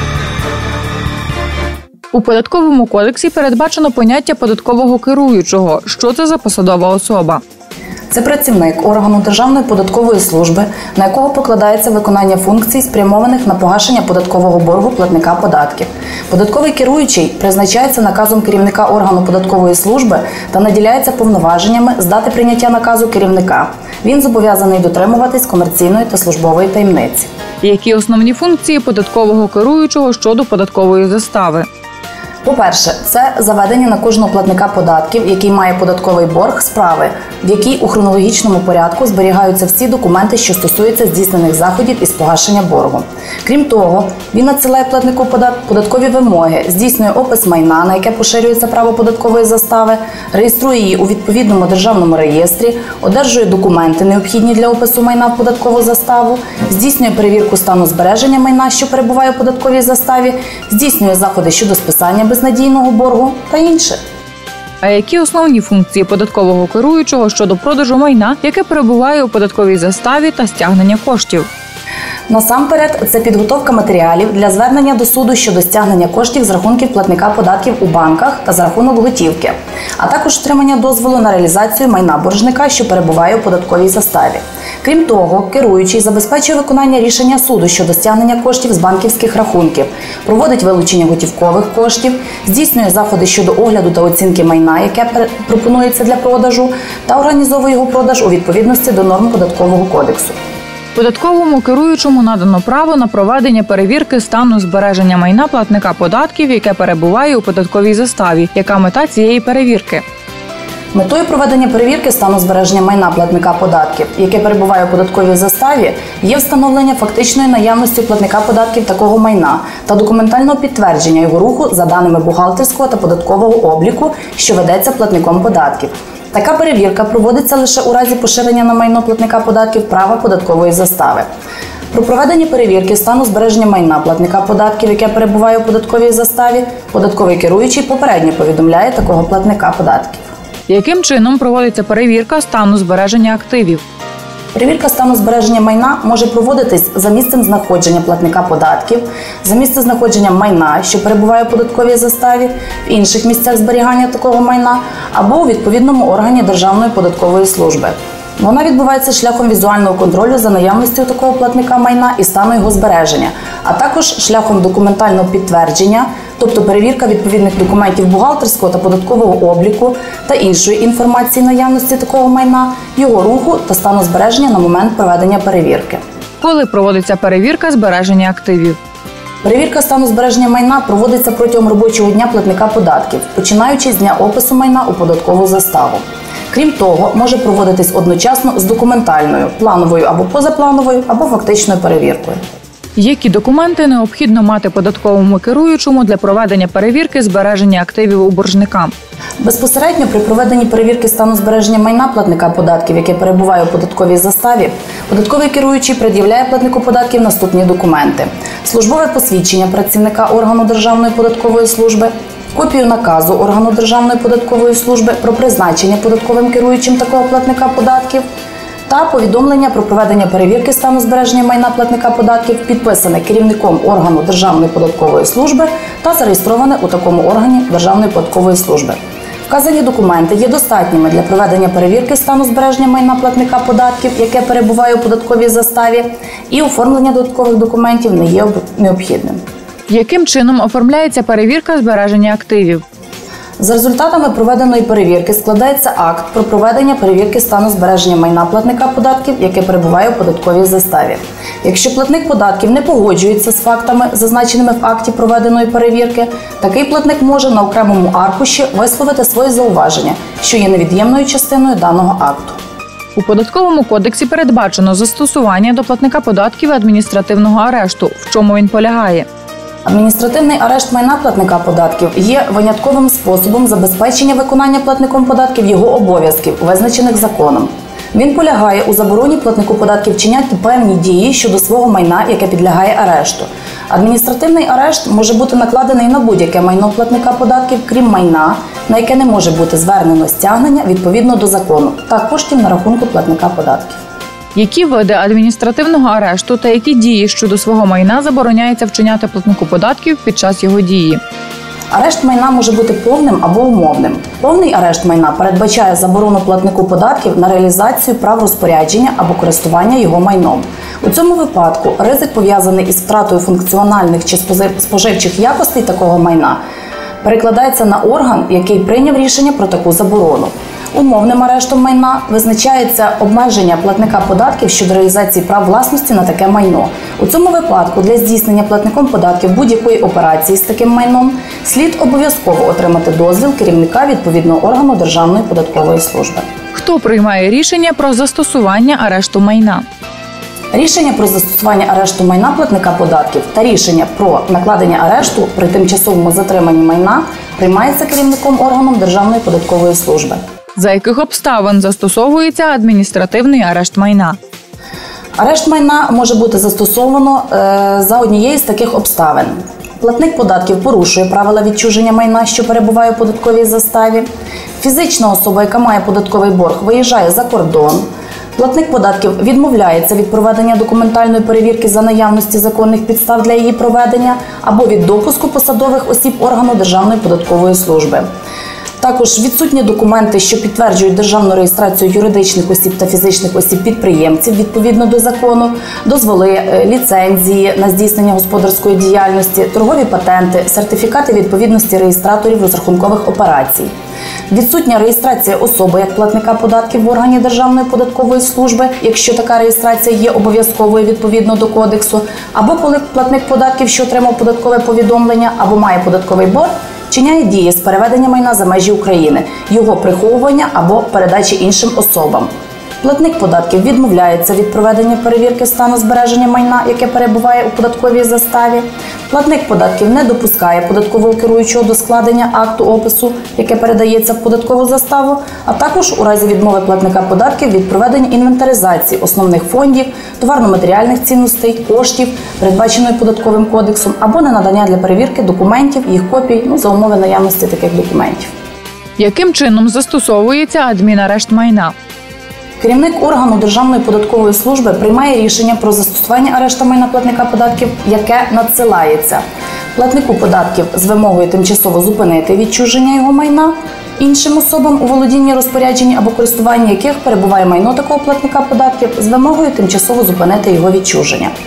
У податковому кодексі передбачено поняття податкового керуючого. Що це за посадова особа? Це працівник органу Державної податкової служби, на якого покладається виконання функцій, спрямованих на погашення податкового боргу платника податків. Податковий керуючий призначається наказом керівника органу податкової служби та наділяється повноваженнями з дати прийняття наказу керівника. Він зобов'язаний дотримуватись комерційної та службової таємниці. Які основні функції податкового керуючого щодо податкової застави? По-перше, це заведення на кожного платника податків, який має податковий борг справи, в якій у хронологічному порядку зберігаються всі документи, що стосуються здійснених заходів із погашення боргу. Крім того, він надсилає платнику податкові вимоги, здійснює опис майна, на яке поширюється право податкової застави, реєструє її у відповідному державному реєстрі, одержує документи, необхідні для опису майна в податкову заставу, здійснює перевірку стану збереження майна, що перебуває у податковій заставі, здійснює заходи щодо списання безнадійного боргу та інше. А які основні функції податкового керуючого щодо продажу майна, яке перебуває у податковій заставі та стягнення коштів? Насамперед, це підготовка матеріалів для звернення до суду щодо стягнення коштів з рахунків платника податків у банках та за рахунок готівки, а також отримання дозволу на реалізацію майна боржника, що перебуває у податковій заставі. Крім того, керуючий забезпечує виконання рішення суду щодо стягнення коштів з банківських рахунків, проводить вилучення готівкових коштів, здійснює заходи щодо огляду та оцінки майна, яке пропонується для продажу, та організовує його продаж у відповідності до норм податкового кодексу. Податковому керуючому надано право на проведення перевірки стану збереження майна платника податків, яке перебуває у податковій заставі. Яка мета цієї перевірки? Метою проведення перевірки стану збереження майна платника податків, яке перебуває у податковій заставі, є встановлення фактичної наявності платника податків такого майна та документального підтвердження його руху за даними бухгалтерського та податкового обліку, що ведеться платником податків. Така перевірка проводиться лише у разі поширення на майно платника податків права податкової застави. Про проведення перевірки стану збереження майна платника податків, яке перебуває у податковій заставі, податковий керуючий попередньо повідомляє такого платника податків. Яким чином проводиться перевірка стану збереження активів? Перевірка стану збереження майна може проводитись за місцем знаходження платника податків, за місце знаходження майна, що перебуває у податковій заставі, в інших місцях зберігання такого майна або у відповідному органі Державної податкової служби. Вона відбувається шляхом візуального контролю за наявністю такого платника майна і стану його збереження, а також шляхом документального підтвердження, тобто перевірка відповідних документів бухгалтерського та податкового обліку та іншої інформації наявності такого майна, його руху та стану збереження на момент проведення перевірки. Коли проводиться перевірка збереження активів? Перевірка стану збереження майна проводиться протягом робочого дня платника податків, починаючи з дня опису майна у податкову заставу. Крім того, може проводитись одночасно з документальною, плановою або позаплановою, або фактичною перевіркою. Які документи необхідно мати податковому керуючому для проведення перевірки збереження активів у боржника? Безпосередньо при проведенні перевірки стану збереження майна платника податків, яке перебуває у податковій заставі, податковий керуючий пред'являє платнику податків наступні документи: службове посвідчення працівника органу Державної податкової служби, копію наказу органу Державної податкової служби про призначення податковим керуючим такого платника податків. Та повідомлення про проведення перевірки стану збереження майна платника податків, підписане керівником органу Державної податкової служби та зареєстроване у такому органі Державної податкової служби. Вказані документи є достатніми для проведення перевірки стану збереження майна платника податків, яке перебуває у податковій заставі, і оформлення додаткових документів не є необхідним. Яким чином оформляється перевірка збереження активів? За результатами проведеної перевірки складається акт про проведення перевірки стану збереження майна платника податків, яке перебуває у податковій заставі. Якщо платник податків не погоджується з фактами, зазначеними в акті проведеної перевірки, такий платник може на окремому аркуші висловити свої зауваження, що є невід'ємною частиною даного акту. У податковому кодексі передбачено застосування до платника податків адміністративного арешту. В чому він полягає? Адміністративний арешт майна платника податків є винятковим способом забезпечення виконання платником податків його обов'язків, визначених законом. Він полягає у забороні платнику податків вчиняти певні дії щодо свого майна, яке підлягає арешту. Адміністративний арешт може бути накладений на будь-яке майно платника податків, крім майна, на яке не може бути звернено стягнення відповідно до закону, та коштів на рахунку платника податків. Які види адміністративного арешту та які дії щодо свого майна забороняється вчиняти платнику податків під час його дії? Арешт майна може бути повним або умовним. Повний арешт майна передбачає заборону платнику податків на реалізацію прав розпорядження або користування його майном. У цьому випадку ризик пов'язаний із втратою функціональних чи споживчих якостей такого майна перекладається на орган, який прийняв рішення про таку заборону. Умовним арештом майна визначається обмеження платника податків щодо реалізації прав власності на таке майно. У цьому випадку для здійснення платником податків будь-якої операції з таким майном слід обов'язково отримати дозвіл керівника відповідного органу Державної податкової служби. Хто приймає рішення про застосування арешту майна? Рішення про застосування арешту майна платника податків та рішення про накладення арешту при тимчасовому затриманні майна приймається керівником органом Державної податкової служби. За яких обставин застосовується адміністративний арешт майна? Арешт майна може бути застосовано е, за однією з таких обставин. Платник податків порушує правила відчуження майна, що перебуває у податковій заставі. Фізична особа, яка має податковий борг, виїжджає за кордон. Платник податків відмовляється від проведення документальної перевірки за наявності законних підстав для її проведення або від допуску посадових осіб органу Державної податкової служби. Також відсутні документи, що підтверджують державну реєстрацію юридичних осіб та фізичних осіб підприємців відповідно до закону, дозволи, е, ліцензії на здійснення господарської діяльності, торгові патенти, сертифікати відповідності реєстраторів розрахункових операцій. Відсутня реєстрація особи як платника податків в органі Державної податкової служби, якщо така реєстрація є обов'язковою відповідно до кодексу, або коли платник податків, що отримав податкове повідомлення, або має податковий борг, вчиняє дії з переведення майна за межі України, його приховування або передачі іншим особам. Платник податків відмовляється від проведення перевірки стану збереження майна, яке перебуває у податковій заставі. Платник податків не допускає податкового керуючого до складення акту опису, яке передається в податкову заставу, а також у разі відмови платника податків від проведення інвентаризації основних фондів, товарно-матеріальних цінностей, коштів, передбаченої податковим кодексом, або ненадання для перевірки документів, їх копій, ну за умови наявності таких документів. Яким чином застосовується адмінарешт майна? Керівник органу Державної податкової служби приймає рішення про застосування арешту майна платника податків, яке надсилається платнику податків з вимогою тимчасово зупинити відчуження його майна іншим особам у володінні розпорядженні або користуванні яких перебуває майно такого платника податків з вимогою тимчасово зупинити його відчуження.